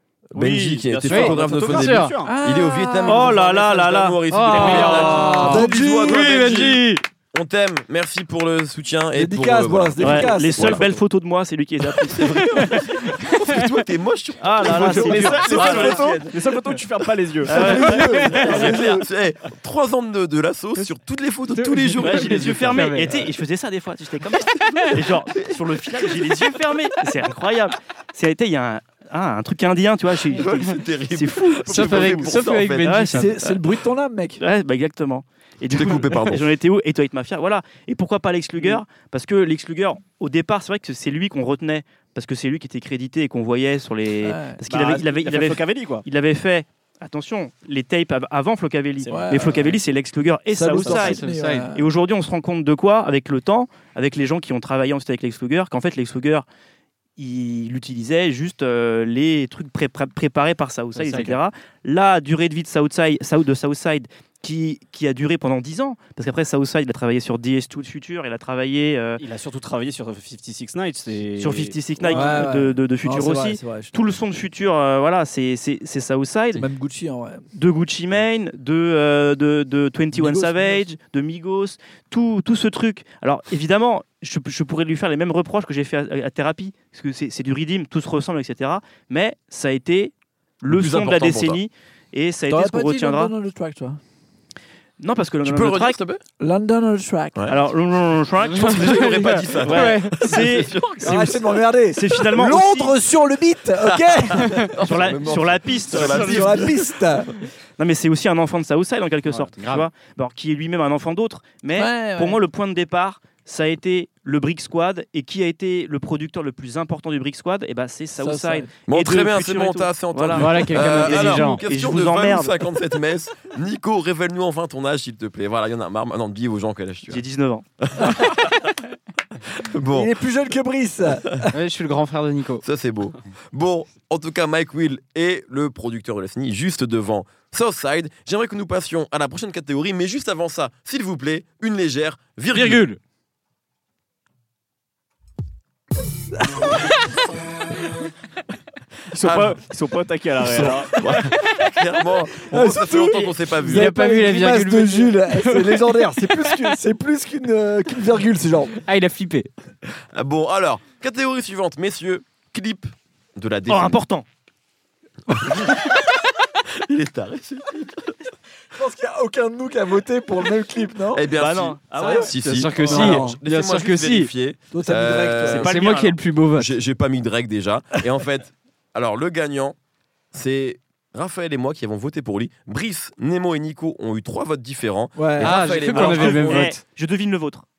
Oui, Benji qui a bien été sûr. photographe de Ah, Photographe, Phonébu. bien sûr. Il est au Vietnam. Oh Il nous envoie là un là message là là. d'amour ici. Oh. C'est le meilleur. Benji. Gros bisous à toi, Oui, On t'aime. Merci pour le soutien. Et pour, Dédicace, euh, voilà. boss, Ouais, dédicace. les seules Voilà. belles photos de moi, c'est lui qui les a prises. c'est vrai. Parce que toi, t'es moche. sur- Ah là là, c'est Les dur. seules- les Ah, seules ouais. photos- les seules photos où tu fermes pas les yeux. Ah, C'est clair. C'est- eh, Trois ans de, de l'assaut sur toutes les photos, tous les jours. Ouais, j'ai les yeux fermés. fermés, Et tu sais, je faisais ça des fois. J'étais comme ça. Et genre, sur le final, j'ai les yeux fermés. C'est incroyable. Ça a été, il y a un, ah, un truc indien, tu vois. j'ai- Ouais, C'est terrible. C'est fou. Sauf avec, pour sauf ça, en avec fait. Benji. Ouais, ça. C'est c'est le bruit de ton âme, mec. Ouais, bah exactement. Et du Je t'ai coupé, pardon. Mm. J'en étais où Et toi, Mafia. Voilà. Et pourquoi pas Lex Luger Parce que Lex Luger, au départ, c'est vrai que c'est lui qu'on retenait. Parce que c'est lui qui était crédité et qu'on voyait sur les. Ouais. Parce qu'il Bah, avait, il avait, il avait, Focavelli, quoi. il avait fait. Attention, les tapes av- avant Flocavelli. C'est vrai, Mais ouais, Flocavelli, c'est Lex Luger et Salut, Southside. Southside. Sydney, ouais. Et aujourd'hui, on se rend compte de quoi Avec le temps, avec les gens qui ont travaillé ensuite avec Lex Luger, qu'en fait, Lex Luger, il utilisait juste euh, les trucs pré- pré- préparés par Southside, Southside. etc. La durée de vie de Southside, South- de Southside qui, qui a duré pendant 10 ans, parce qu'après Southside, il a travaillé sur DS2 de Future, il a travaillé euh, Il a surtout travaillé sur 56 Nights. Et... sur 56 Nights Ouais, ouais. de, de- de Non, Future c'est vrai, aussi. c'est vrai, je- Tout le son de Future, euh, voilà, c'est c'est- c'est Southside. Même Gucci, hein, ouais. de Gucci Mane, de, euh, de, de 21 Migos, Savage, de Migos, tout, tout ce truc. Alors évidemment, je, je pourrais lui faire les mêmes reproches que j'ai fait à, à Thérapie, parce que c'est c'est du redeem, tout se ressemble, etc. Mais ça a été le plus son de la important pour décennie, et ça a été T'aurais ce qu'on pas dit retiendra. London on the Track, toi Non, parce que le, Tu le peux le redire, track... s'il te plaît London on the Track. Ouais. Alors, le- le- le- le track, Je pense que déjà, il aurait pas dit ça. ouais, Ah, c'est Arrêtez de me regarder. c'est finalement Londres sur le beat, ok aussi sur la, Même sur la piste. Sur la piste. Sur la piste. Non, mais c'est aussi un enfant de Southside en quelque Ouais, sorte, tu grave. vois. Bon, qui est lui-même un enfant d'autre, mais Ouais, Pour ouais. moi, le point de départ, ça a été le Brick Squad. Et qui a été le producteur le plus important du Brick Squad Eh ben, c'est Southside. Southside. Bon, Et très de bien, c'est Future bon, t'as et tout. assez entendu. Voilà. Voilà quelqu'un Euh, d'intelligent. alors, Et je question vous de 20 emmerde. 57 messes. Nico, révèle-nous enfin ton âge, s'il te plaît. Voilà, il y en a marre maintenant de dire aux gens quel âge tu J'ai 19 ans. as. Bon, Il est plus jeune que Brice. Ouais, je suis le grand frère de Nico. ça c'est beau. Bon, en tout cas, Mike Will est le producteur de la SNI, juste devant Southside. J'aimerais que nous passions à la prochaine catégorie, mais juste avant ça, s'il vous plaît, une légère virgule. Virgule Ils sont, Ah. pas, ils sont pas attaqués à l'arrière. hein. Clairement, Ah, ça fait surtout, longtemps qu'on s'est pas Vous vu. avez avez pas vu la les grimaces virgule de Jules, c'est légendaire. C'est plus qu'une, c'est plus qu'une, euh, qu'une virgule, c'est genre. Ah, il a flippé. Ah, Bon, alors, catégorie suivante, messieurs, clip de la Oh, décennie. important Il est taré, ce Je pense qu'il n'y a aucun de nous qui a voté pour le même clip, non Eh bien, Bah si. non. Ah Ça, ouais si, Bien si. sûr que Non, si. alors, Bien Laissez-moi sûr que juste si. vérifier. Toi, t'as mis Euh, direct, c'est euh, pas C'est le moi mien, qui ai le plus beau vote. J'ai j'ai pas mis Drake déjà. Et en fait, alors le gagnant, c'est Raphaël et moi qui avons voté pour lui. Brice, Nemo et Nico ont eu trois votes différents. Ah, Ouais. j'ai Raphaël cru est qu'on mort. avait le même Eh, vote. je devine le vôtre.